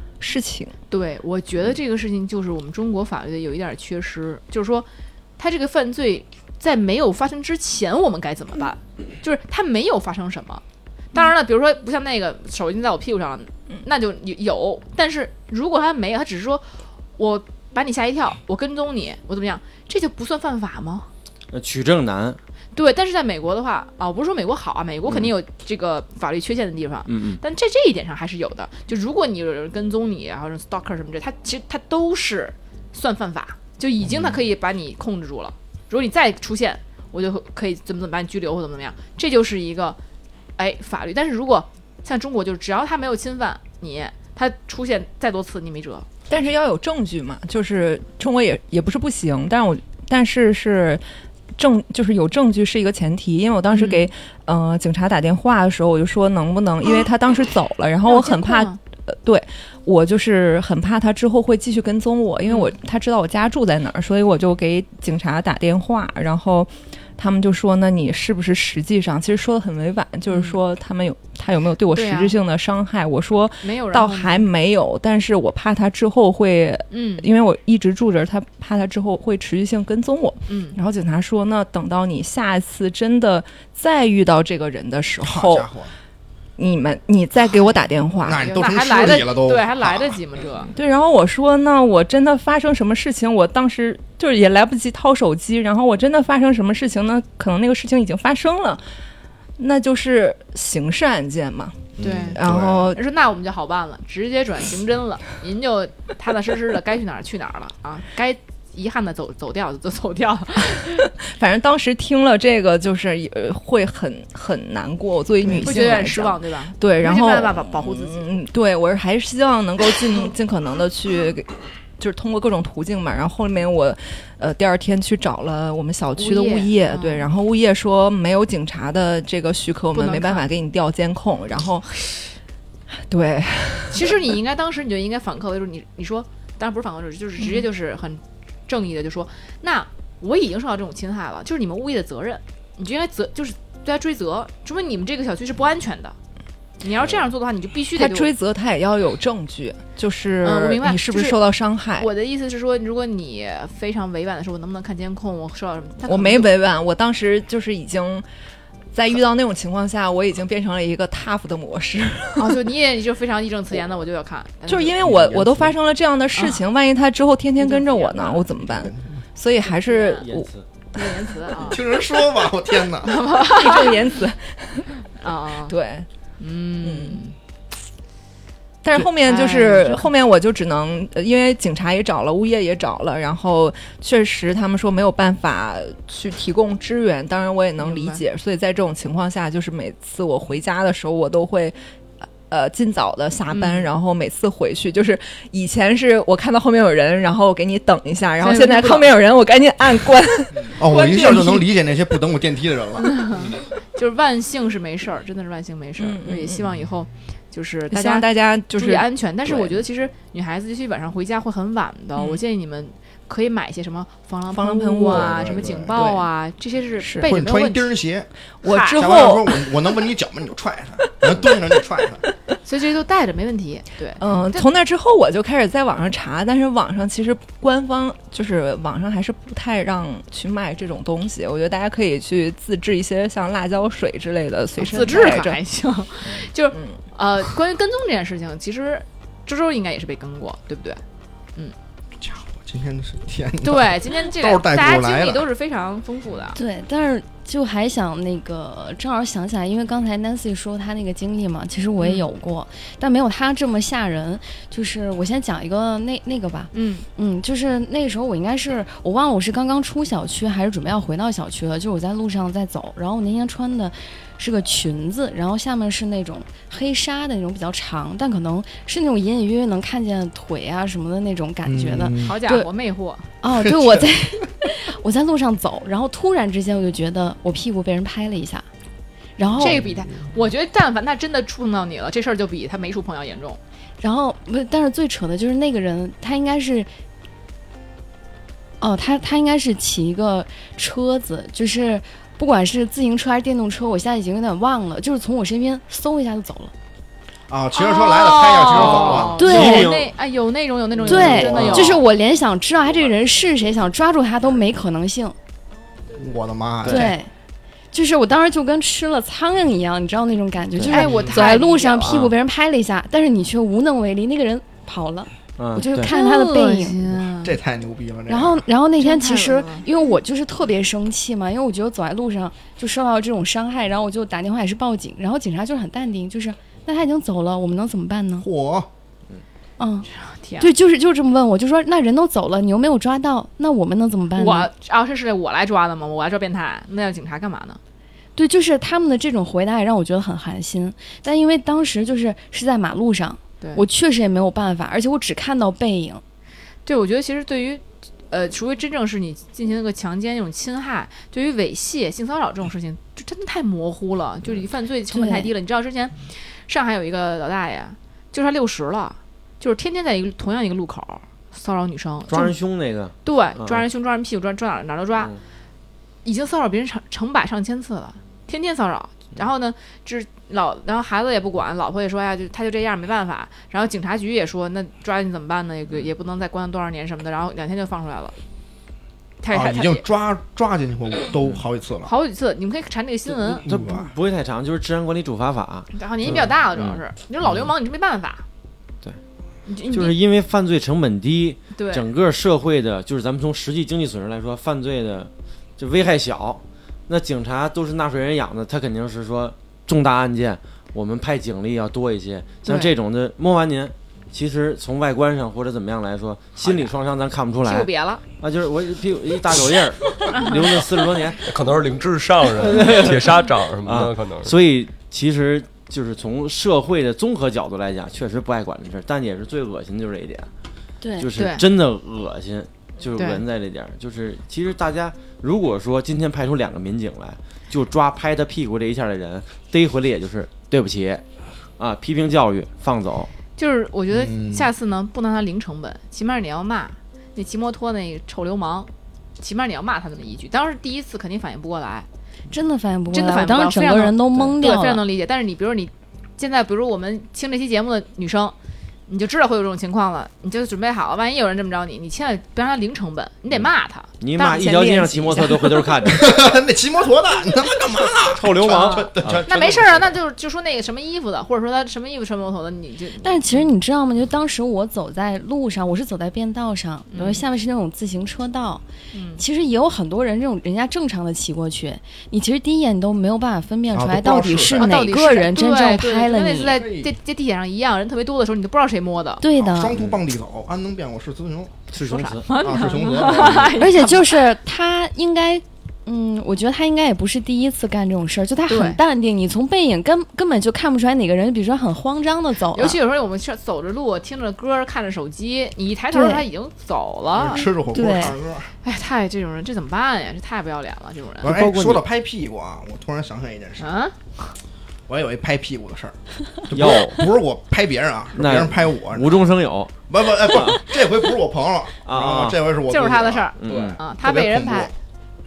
事情？对我觉得这个事情就是我们中国法律的有一点缺失，就是说他这个犯罪在没有发生之前，我们该怎么办？就是他没有发生什么。当然了，比如说不像那个手印在我屁股上，那就有有。但是如果他没有，他只是说我把你吓一跳，我跟踪你，我怎么样，这就不算犯法吗？呃取证难，对，但是在美国的话啊，我不是说美国好啊，美国肯定嗯有这个法律缺陷的地方，嗯嗯，但这这一点上还是有的。就如果你有人跟踪你，然啊后 stalker 什么之类，他其实他都是算犯法，就已经他嗯可以把你控制住了。如果你再出现，我就可以怎么怎么把你拘留或怎么怎么样，这就是一个哎法律。但是如果像中国，就是只要他没有侵犯你，他出现再多次你没辙。但是要有证据嘛，就是中国也也不是不行，但是我但是是证就是有证据是一个前提，因为我当嗯时给、呃警察打电话的时候，我就说能不能，因为他当时走啊了，然后我很怕我就是很怕他之后会继续跟踪我，因为嗯我他知道我家住在哪儿，所以我就给警察打电话，然后他们就说：“那你是不是实际上其实说的很委婉，就是说他们有他有没有对我嗯对实啊质性的伤害？”我说没有人倒后面还没有，但是我怕他之后会，嗯因为我一直住着，他怕他之后会持续性跟踪我。嗯，然后警察说：“那等到你下一次真的再遇到这个人的时候家，伙，你们你再给我打电话。”那哎你都那成还尸来体得了都，对，还来得及吗？这。对，然后我说，那我真的发生什么事情？我当时就是也来不及掏手机，然后我真的发生什么事情呢？可能那个事情已经发生了，那就是刑事案件嘛。嗯对然后他说：“那我们就好办了，直接转刑侦了，您就踏踏实实的该去哪儿去哪儿了啊，该遗憾的走走掉就走掉。反正当时听了这个，就是也呃会很很难过。我作为女性会觉得有来点失讲望，对吧？对，然没后办法保保护自己。嗯，对我还是希望能够 尽尽可能的去给。就是通过各种途径嘛，然后后面我，呃，第二天去找了我们小区的物业物业，嗯对，然后物业说没有警察的这个许可，我不们能没办法看给你调监控， 然后，对，其实你应该当时你就应该反客为主，你你说，当然不是反客为主，就是直嗯接就是很正义的就说，那我已经受到这种侵害了，就是你们物业的责任，你就应该责就是对他追责，说明你们这个小区是不安全的。你要这样做的话，你就必须得他给我追责他也要有证据，就是嗯我明白你是不就是是受到伤害？我的意思是说，如果你非常委婉的说，我能不能看监控，我受到什么？他可能我没就委婉，我当时就是已经在遇到那种情况下，我已经变成了一个 tough 的模式，啊，就你也就非常义正词严的，我就要看， 嗯就是因为你我严我都肃发生了这样的事情，万一他之后天天跟着我呢，我怎么办？所以还是言我辞义正言辞 啊听人说吧，我天哪！义正言辞。啊啊，对， 嗯，但是后面就哎是这后面我就只能，呃因为警察也找了，物业也找了，然后确实他们说没有办法去提供支援，当然我也能理解。所以在这种情况下，就是每次我回家的时候，我都会。呃，尽早的下班，嗯然后每次回去就是以前是我看到后面有人，然后给你等一下，然后现现在在不后面有人，我赶紧按关。哦，我关一下就电梯能理解那些不等我电梯的人了。就是万幸是没事儿，真的是万幸没事儿嗯，所以嗯希望以后就是大希望家大家就注意是安全。但是对我觉得其实女孩子尤其晚上回家会很晚的，嗯我建议你们。可以买一些什么防狼防狼喷喷雾啊，对什么对警对报啊，这些是是备着或者没有你穿一问钉题。儿鞋，我嗨之下班了说，后我我能闻你脚吗？你就踹他，我能蹲下你就踹他。所以这些都带着没问题。对，嗯，对从那之后我就开始在网上查，但是网上其实官方就是网上还是不太让去卖这种东西。我觉得大家可以去自制一些像辣椒水之类的随身自制带可着。还行， 就是嗯呃，关于跟踪这件事情，其实周周应该也是被跟过，对不对？家伙，今天是天哪！ 对，今天这都是个 带大不过家来经历的都是非常丰富的。对，但是就还想那个，正好想起来，因为刚才 Nancy 说她那个经历嘛，其实我也有过，但没有她这么吓人。就是我先讲一个那那个吧，嗯，嗯，就是那时候我应该是我忘了我是刚刚出小区还是准备要回到小区了，就是我在路上在走，然后我那天穿的是个裙子，然后下面是那种黑纱的那种比较长，但可能是那种隐隐约约能看见腿啊什么的那种感觉的。嗯好家对伙，魅惑，哦，对，我在 我在路上走，然后突然之间我就觉得我屁股被人拍了一下，然后这个比他，我觉得但凡他真的触碰到你了，这事儿就比他没触碰要严重。然后不是，但是最扯的就是那个人，他应该是，哦，他他应该是骑一个车子，就是不管是自行车还是电动车，我现在已经有点忘了，就是从我身边嗖一下就走了。啊，骑着车来了，拍一下，骑车走哦了。哦对有那哎有那种有那种有那种对真的有，，就是我连想知道他这个人是谁，想抓住他都没可能性。我的妈呀！对。就是我当时就跟吃了苍蝇一样，你知道那种感觉，就是哎我走在路上太理解屁了股被人拍了一下，但是你却无能为力，那个人跑了，我嗯，就是对看着他的背影，影，这太牛逼了。这个然后，然后那天哦真其太实恶了因为我就是特别生气嘛，因为我觉得走在路上就受到这种伤害，然后我就打电话也是报警，然后警察就是很淡定，就是那他已经走了，我们能怎么办呢？嚯，嗯，哦天啊对，就是就这么问我，就说那人都走了，你又没有抓到，那我们能怎么办呢？我啊是是我来抓的吗？我来抓变态，那要警察干嘛呢？对，就是他们的这种回答也让我觉得很寒心，但因为当时就是是在马路上对，我确实也没有办法，而且我只看到背影，对，我觉得其实对于，呃，除非真正是你进行一个强奸那种侵害，对于猥亵、性骚扰这种事情，就真的太模糊了，就是你犯罪成本太低了。你知道之前上海有一个老大爷，就是他六十了，就是天天在一个同样一个路口骚扰女生，抓就人凶那个，对，抓人胸、抓人屁股、抓抓哪儿哪儿都抓，嗯已经骚扰别人成成百上千次了，天天骚扰。嗯然后呢，就是老，然后孩子也不管，老婆也说哎呀，就他就这样，没办法。然后警察局也说，那抓你怎么办呢？也也不能再关多少年什么的。然后两天就放出来了，他也啊，他已经抓抓进去过，都好几次了。好几次，你们可以查那个新闻。这嗯不吧不会太长，就是《治安管理处罚法然后年纪比较大了，主要是你这老流氓，你是没办法。嗯对你，你》，就是因为犯罪成本低，嗯对整个社会的，就是咱们从实际经济损失来说，犯罪的就危害小。那警察都是纳税人养的，他肯定是说重大案件，我们派警力要多一些。像对这种的，摸完您，其实从外观上或者怎么样来说，心理创伤咱看不出屁股来瘪了，啊，就是我屁股一大手 印儿，留了四十多年。 可能是灵智上人、铁砂掌什么啊的，可能是。所以其实就是从社会的综合角度来讲，确实不爱管这事儿，但也是最恶心就是这一点，对就是对真的恶心，就是对闻在这点儿。就是其实大家如果说今天派出两个民警来，就抓拍他屁股这一下的人，逮回来也就是对不起。啊，批评教育放走，就是我觉得下次呢，不能让他零成本，起码你要骂那骑摩托那臭流氓，起码你要骂他这么一句。当时第一次肯定反应不过来，真的反应不过真的反来，我应不过当来时非整常个能人都懵对，掉非常了。能理解。但是你比如你现在，比如我们听这期节目的女生，你就知道会有这种情况了，你就准备好，万一有人这么着你，你千万别让他零成本，你得骂他。你但妈是一先条街上练习骑一摩下托都回头看着，那骑摩托的，你他妈干嘛？臭流氓，啊那没事儿啊，那就就说那个什么衣服的，或者说他什么衣服穿摩托的，你就但是其实你知道吗？就当时我走在路上，我是走在便道上，然后下面是那种自行车道，嗯其实也有很多人这种人家正常的骑过去，你其实第一眼都没有办法分辨出啊来都到不知底道是是啊哪到底个是人真对正对拍了跟那次在地你。地地铁上一样，人特别多的时候，你都不知道谁摸的。对啊的，双兔傍地走，安能辨我是雌雄？是雄雌，啊，是雄哎 泽。 呀而且就是他应该。嗯，我觉得他应该也不是第一次干这种事儿，就他对很淡定，你从背影根根本就看不出来哪个人，比如说很慌张的走了尤其，有时候我们是走着路，听着歌，看着手机，你一抬头对他已经走了。嗯吃着火锅对唱歌，哎，太这种人这怎么办呀？这太不要脸了，这种人。我包哎，括你说到拍屁股啊，我突然想起来一件事，啊，我有一拍屁股 的事儿，哟，不是我拍别人啊，是那别人拍我，无中生有，不不哎不，这回不是我朋友了，啊然后这回是我就是他的自己事了儿嗯对啊，他被人拍。。